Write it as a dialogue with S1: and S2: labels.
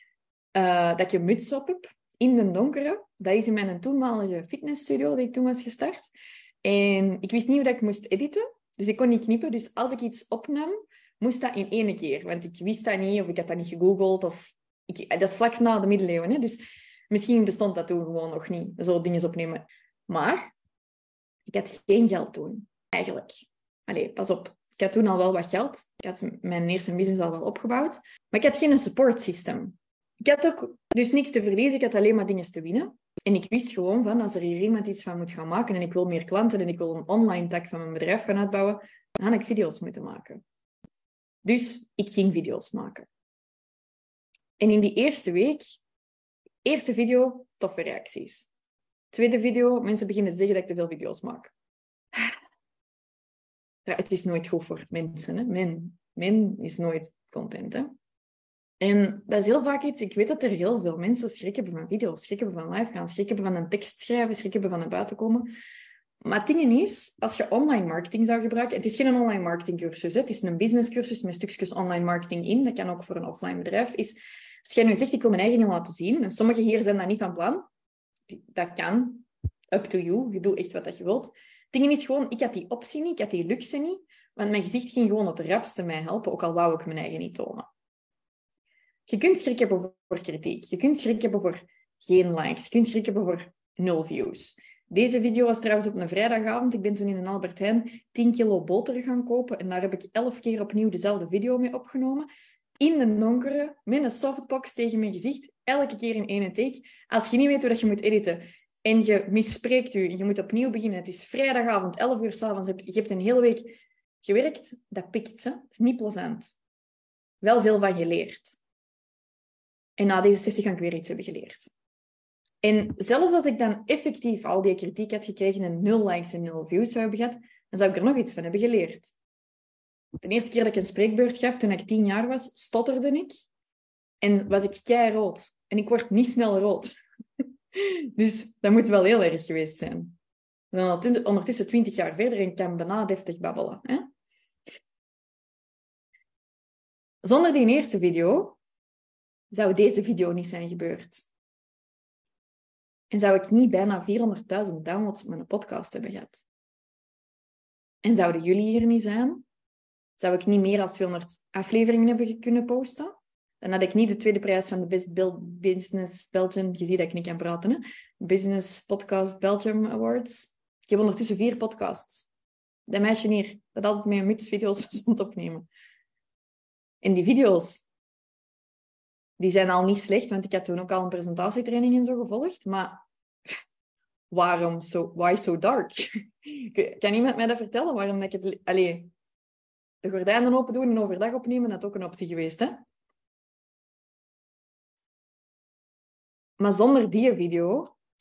S1: uh, dat je muts op hebt in de donkere. Dat is in mijn toenmalige fitnessstudio die ik toen was gestart. En ik wist niet hoe ik moest editen. Dus ik kon niet knippen. Dus als ik iets opnam, moest dat in één keer. Want ik wist dat niet, of ik had dat niet gegoogeld. Of ik, dat is vlak na de middeleeuwen. Hè? Dus misschien bestond dat toen gewoon nog niet, zo dingen opnemen. Maar ik had geen geld toen, eigenlijk. Allee, pas op. Ik had toen al wel wat geld. Ik had mijn eerste business al wel opgebouwd. Maar ik had geen support system. Ik had ook dus niks te verliezen. Ik had alleen maar dingen te winnen. En ik wist gewoon van, als er hier iemand iets van moet gaan maken en ik wil meer klanten en ik wil een online tak van mijn bedrijf gaan uitbouwen, dan ga ik video's moeten maken. Dus ik ging video's maken. En in die eerste week, eerste video, toffe reacties. Tweede video, mensen beginnen te zeggen dat ik te veel video's maak het is nooit goed voor mensen. Hè? Men, men is nooit content. Hè? En dat is heel vaak iets, ik weet dat er heel veel mensen schrik hebben van video's, schrik hebben van live gaan, schrik hebben van een tekst schrijven, schrik hebben van naar buiten komen. Maar het ding is, als je online marketing zou gebruiken, het is geen online marketing cursus, het is een business cursus met stukjes online marketing in, dat kan ook voor een offline bedrijf, is als jij nu zegt, ik wil mijn eigen niet laten zien, en sommigen hier zijn dat niet van plan, dat kan, up to you, je doet echt wat je wilt, dingen is gewoon, ik had die optie niet, ik had die luxe niet, want mijn gezicht ging gewoon het rapste mij helpen, ook al wou ik mijn eigen niet tonen. Je kunt schrik hebben voor kritiek, je kunt schrik hebben voor geen likes, je kunt schrik hebben voor nul views. Deze video was trouwens op een vrijdagavond. Ik ben toen in een Albert Heijn 10 kilo boter gaan kopen en daar heb ik 11 keer opnieuw dezelfde video mee opgenomen. In de donkere, met een softbox tegen mijn gezicht, elke keer in één take. Als je niet weet hoe je moet editen, en je misspreekt u je moet opnieuw beginnen. Het is vrijdagavond, 11 uur s'avonds. Je hebt een hele week gewerkt. Dat pikt. Hè? Het is niet plezant. Wel veel van geleerd. En na deze sessie ga ik weer iets hebben geleerd. En zelfs als ik dan effectief al die kritiek had gekregen en nul likes en nul views zou hebben gehad, dan zou ik er nog iets van hebben geleerd. De eerste keer dat ik een spreekbeurt gaf, toen ik tien jaar was, stotterde ik. En was ik kei rood. En ik word niet snel rood. Dus dat moet wel heel erg geweest zijn. Dan ondertussen twintig jaar verder en kan bijna deftig babbelen. Hè? Zonder die eerste video zou deze video niet zijn gebeurd. En zou ik niet bijna 400.000 downloads op mijn podcast hebben gehad. En zouden jullie hier niet zijn, zou ik niet meer dan 200 afleveringen hebben kunnen posten. Dan had ik niet de tweede prijs van de Best Business Belgium. Je ziet dat ik niet kan praten. Hè? Business Podcast Belgium Awards. Ik heb ondertussen vier podcasts. Dat meisje hier, dat altijd met een muts video's stond opnemen. En die video's, die zijn al niet slecht, want ik had toen ook al een presentatietraining en zo gevolgd. Maar waarom zo, why so dark? kan iemand mij dat vertellen? Waarom dat ik het... Allee, de gordijnen open doen en overdag opnemen, dat ook een optie geweest, hè? Maar zonder die video